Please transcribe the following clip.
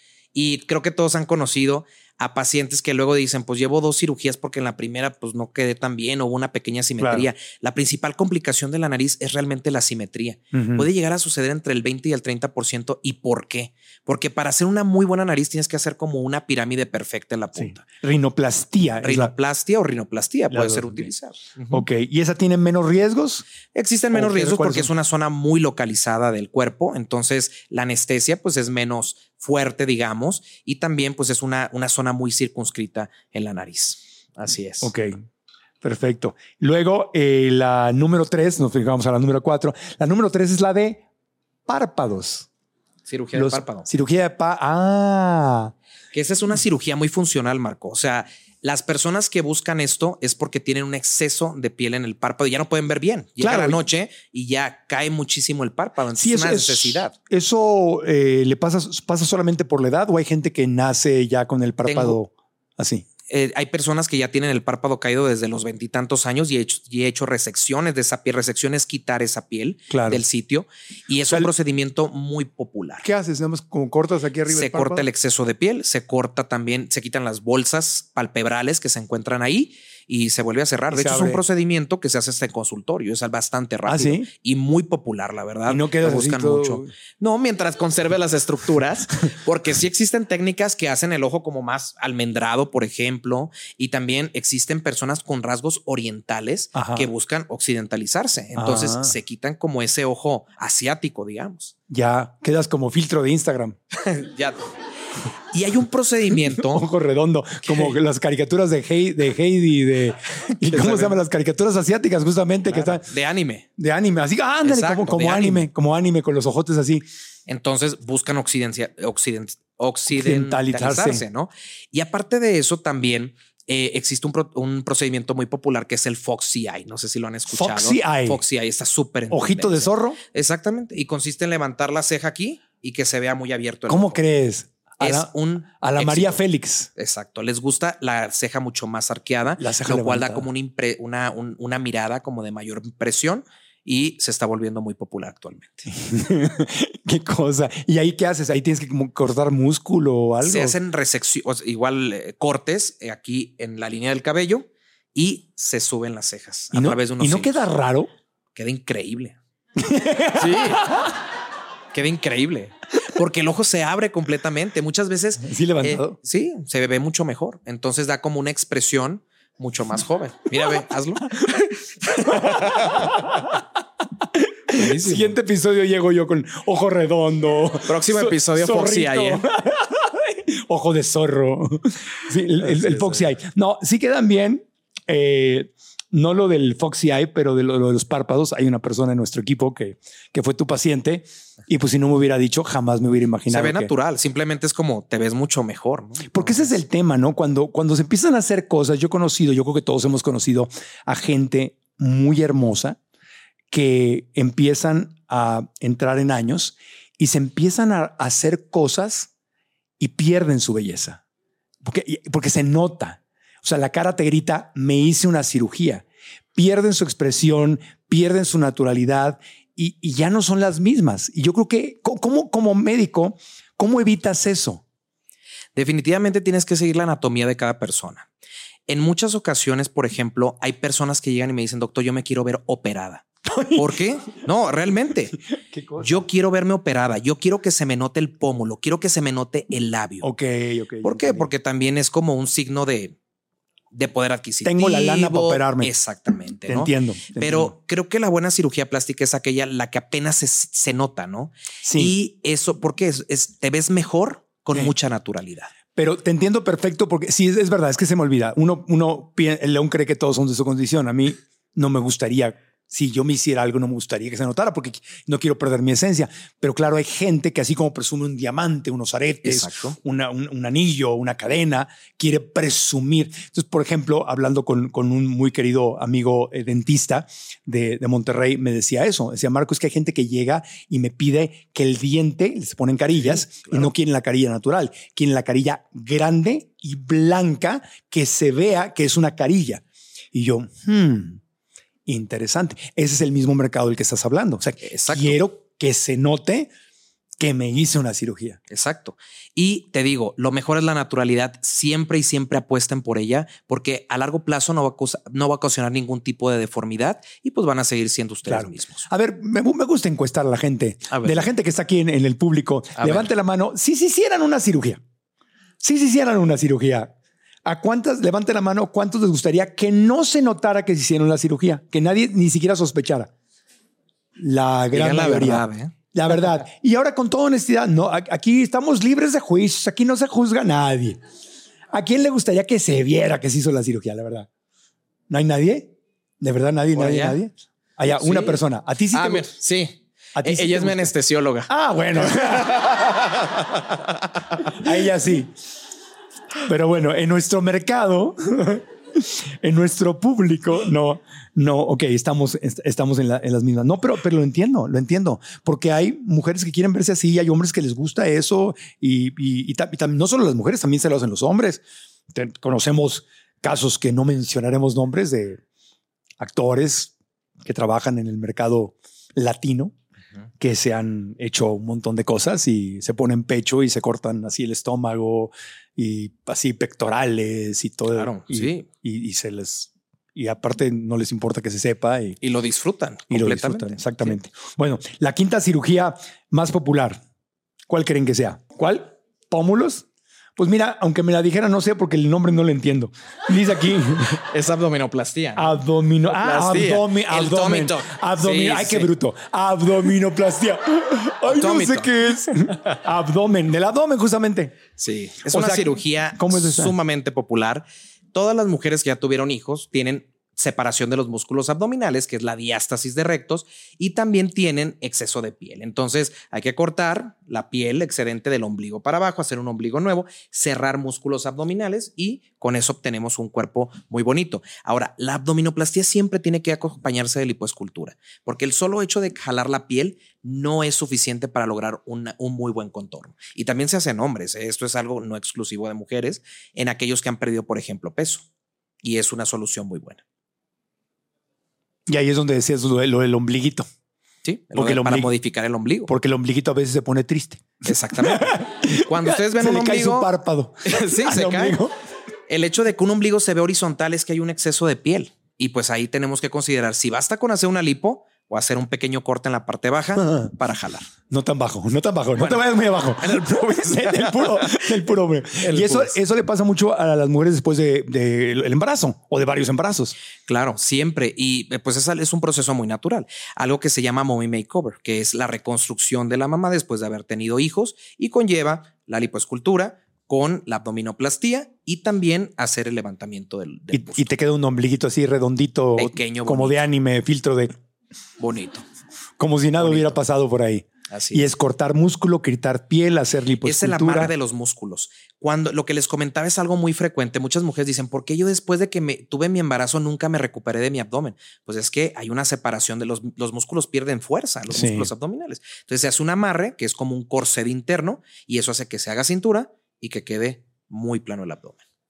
y creo que todos han conocido a pacientes que luego dicen, pues llevo dos cirugías porque en la primera pues no quedé tan bien o hubo una pequeña simetría. La principal complicación de la nariz es realmente la simetría. Puede llegar a suceder entre el 20 y el 30%. ¿Y por qué? Porque para hacer una muy buena nariz tienes que hacer como una pirámide perfecta en la Sí. punta. Rinoplastía. es la- Rinoplastia o rinoplastia Las puede ser ok. utilizar. Ok. ¿Y esa tiene menos riesgos? Existen menos ¿O qué- riesgos porque son? es una zona muy localizada del cuerpo, entonces la anestesia pues es menos fuerte, digamos, y también pues es una, una zona muy circunscrita en la nariz. Así es. Ok. Perfecto. Luego, eh, la número tres, nos fijamos a la número cuatro. La número tres es la de párpados. Cirugía Los- de párpado. Cirugía de pa. Ah. Que esa es una cirugía muy funcional, Marco. O sea, las personas que buscan esto es porque tienen un exceso de piel en el párpado y ya no pueden ver bien. Llega Claro. la noche y ya cae muchísimo el párpado. Entonces Sí, es una es- necesidad. ¿Eso eh, le pasa, pasa solamente por la edad o hay gente que nace ya con el párpado así? Eh, hay personas que ya tienen el párpado caído desde los veintitantos años y he, hecho, y he hecho resecciones de esa piel. Resección es quitar esa piel Claro. del sitio y es O sea, un procedimiento muy popular. ¿Qué haces? Nada más como cortas aquí arriba. se el corta el exceso de piel, se corta también, se quitan las bolsas palpebrales que se encuentran ahí y se vuelve a cerrar. Y De hecho, es un procedimiento que se hace hasta en consultorio, es bastante rápido ¿sí? y muy popular, la verdad. Y no así buscan todo- mucho. No, mientras conserve las estructuras, porque sí existen técnicas que hacen el ojo como más almendrado, por ejemplo, y también existen personas con rasgos orientales Ajá. que buscan occidentalizarse. Entonces Ah. se quitan como ese ojo asiático, digamos. Ya quedas como filtro de Instagram. ya. Y hay un procedimiento. Ojo redondo, como las caricaturas de, Hei- de Heidi, de. ¿Y cómo se llaman las caricaturas asiáticas? Justamente que están de anime. de anime. Así, ah, ándale, Exacto, como, como anime, anime. como anime, con los ojotes así. Entonces buscan occidencia, occident, Occidentalizarse. occidentalizarse, ¿no? Y aparte de eso también eh, existe un, pro- un procedimiento muy popular que es el Foxy Eye. No sé si lo han escuchado. Foxy Eye. Foxy Eye está súper Ojito de zorro. Exactamente. Y consiste en levantar la ceja aquí y que se vea muy abierto. el ¿Cómo ojo. crees? A Es la, un a la éxito. María Félix. Exacto. Les gusta la ceja mucho más arqueada, La ceja lo cual da como una, impre- una, un- una mirada como de mayor impresión y se está volviendo muy popular actualmente. Qué cosa. ¿Y ahí qué haces? Ahí tienes que como cortar músculo o algo. Se hacen resecciones, igual eh, cortes eh, aquí en la línea del cabello y se suben las cejas y a no, través de unos y no queda raro. Queda increíble. sí. Queda increíble. Porque el ojo se abre completamente. Muchas veces. Sí, levantado. eh, sí, se ve mucho mejor. Entonces da como una expresión mucho más joven. Mira, ve, hazlo. Buenísimo. Siguiente episodio llego yo con ojo redondo. Próximo episodio, Foxy zorrito. Eye, ¿eh? ojo de zorro. Sí, el, Foxy. Eye. No, sí quedan bien. Eh, no lo del Foxy Eye, pero de lo, lo de los párpados. Hay una persona en nuestro equipo que, que fue tu paciente. Y pues si no me hubiera dicho, jamás me hubiera Se imaginado. ve que- natural. Simplemente es como te ves mucho mejor. ¿no? Porque ese es el tema, ¿no? Cuando, cuando se empiezan a hacer cosas, yo he conocido, yo creo que todos hemos conocido a gente muy hermosa que empiezan a entrar en años y se empiezan a hacer cosas y pierden su belleza. Porque, porque se nota. O sea, la cara te grita, me hice una cirugía. Pierden su expresión, pierden su naturalidad y, y ya no son las mismas. Y yo creo que, co- ¿cómo, como médico, cómo evitas eso? Definitivamente tienes que seguir la anatomía de cada persona. En muchas ocasiones, por ejemplo, hay personas que llegan y me dicen, doctor, yo me quiero ver operada. ¿Por qué? No, realmente. Yo quiero verme operada. Yo quiero que se me note el pómulo. Quiero que se me note el labio. Ok, ok. ¿Por qué? Porque también es como un signo de, de poder adquisitivo. Tengo la lana para operarme. Exactamente. Te ¿no? entiendo. te entiendo. Pero creo que la buena cirugía plástica es aquella la que apenas se, se nota, ¿no? sí, Y eso, porque es, es- te ves mejor con Sí. mucha naturalidad. pero te entiendo perfecto porque sí, es, es verdad, es que se me olvida. Uno, uno, el león cree que todos son de su condición. A mí no me gustaría, si yo me hiciera algo, no me gustaría que se notara porque no quiero perder mi esencia. Pero claro, hay gente que así como presume un diamante, unos aretes, una- un, un anillo, una cadena, quiere presumir. Entonces, por ejemplo, hablando con, con un muy querido amigo eh, dentista de, de Monterrey, me decía eso. Decía, Marco, es que hay gente que llega y me pide que el diente, les ponen carillas y no quieren la carilla natural, quieren la carilla grande y blanca que se vea que es una carilla. Y yo, hmm, interesante. Ese es el mismo mercado del que estás hablando. O sea, Exacto. quiero que se note que me hice una cirugía. Exacto. Y te digo, lo mejor es la naturalidad. Siempre y siempre apuesten por ella, porque a largo plazo no va a, causa- no va a ocasionar ningún tipo de deformidad y pues van a seguir siendo ustedes Claro. mismos. A ver, me, me gusta encuestar a la gente. A. De la gente que está aquí en, en el público, A levante la mano. Si se hicieran una cirugía, si se hicieran una cirugía, ¿a cuántas, levante la mano, cuántos les gustaría que no se notara que se hicieron la cirugía? Que nadie ni siquiera sospechara. La gran la mayoría. verdad, ¿eh? La verdad. Y ahora con toda honestidad, no, aquí estamos libres de juicios, aquí no se juzga a nadie. ¿A quién le gustaría que se viera que se hizo la cirugía, la verdad? ¿No hay nadie? ¿De verdad nadie, nadie, allá. nadie? Allá, Sí. una persona. ¿A ti sí Ah, te mira, sí. ¿A ti E- sí ella es mi anestesióloga. Ah, bueno. A ella sí. Pero bueno, en nuestro mercado, en nuestro público, no, no, ok, estamos, est- estamos en, la- en las mismas. No, pero, pero lo entiendo, lo entiendo. Porque hay mujeres que quieren verse así, hay hombres que les gusta eso y, y, no solo las mujeres, también se lo hacen los hombres. Conocemos casos que no mencionaremos nombres de actores que trabajan en el mercado latino que se han hecho un montón de cosas y se ponen pecho y se cortan así el estómago y así pectorales y todo. Claro, y, sí. Y, y se les y aparte no les importa que se sepa y, Y lo disfrutan. y lo completamente. disfrutan. Exactamente. Bueno, la quinta cirugía más popular, ¿cuál creen que sea? ¿Cuál? ¿Pómulos? Pues mira, aunque me la dijera, no sé porque el nombre no lo entiendo. Dice aquí. Es abdominoplastía. abdomino, ah, Plastía. abdomen, abdomen. Sí, Ay, qué bruto. Abdominoplastia. Ay, no sé qué es. abdomen, del abdomen justamente. Sí, es O una sea, cirugía ¿cómo es esa? sumamente popular. Todas las mujeres que ya tuvieron hijos tienen separación de los músculos abdominales, que es la diástasis de rectos, y también tienen exceso de piel. Entonces hay que cortar la piel excedente del ombligo para abajo, hacer un ombligo nuevo, cerrar músculos abdominales y con eso obtenemos un cuerpo muy bonito. Ahora, la abdominoplastía siempre tiene que acompañarse de lipoescultura, porque el solo hecho de jalar la piel no es suficiente para lograr un muy buen contorno. Y también se hace en hombres. ¿eh? Esto es algo no exclusivo de mujeres, en aquellos que han perdido, por ejemplo, peso. Y es una solución muy buena. Y ahí es donde decías lo, de- lo del ombliguito, ¿Sí? Porque el para ombligo- modificar el ombligo. porque el ombliguito a veces se pone triste. Exactamente. Cuando ustedes ven se un le cae su ombligo, párpado. sí, se cae. ombligo. El hecho de que un ombligo se ve horizontal es que hay un exceso de piel. Y pues ahí tenemos que considerar si basta con hacer una lipo o hacer un pequeño corte en la parte baja para jalar. No tan bajo, no tan bajo, no te vayas muy abajo. en el pubis. En el puro, en el puro. El y eso, eso le pasa mucho a las mujeres después del de, el embarazo o de varios embarazos. Claro, siempre. Y eh, pues esa es un proceso muy natural. Algo que se llama mommy makeover, que es la reconstrucción de la mamá después de haber tenido hijos y conlleva la lipoescultura con la abdominoplastía y también hacer el levantamiento del, del Y, te queda un ombliguito así redondito, Pequeño, como de anime, filtro de Bonito. como si nada Bonito. hubiera pasado por ahí. Así Y es cortar músculo, quitar piel, hacer Es el amarre de los músculos. Cuando lo que les comentaba es algo muy frecuente, muchas mujeres dicen, ¿por qué yo después de que me tuve mi embarazo nunca me recuperé de mi abdomen? Pues es que hay una separación de los, los músculos pierden fuerza, los Sí. músculos abdominales. Entonces se hace un amarre que es como un corset interno y eso hace que se haga cintura y que quede muy plano el abdomen.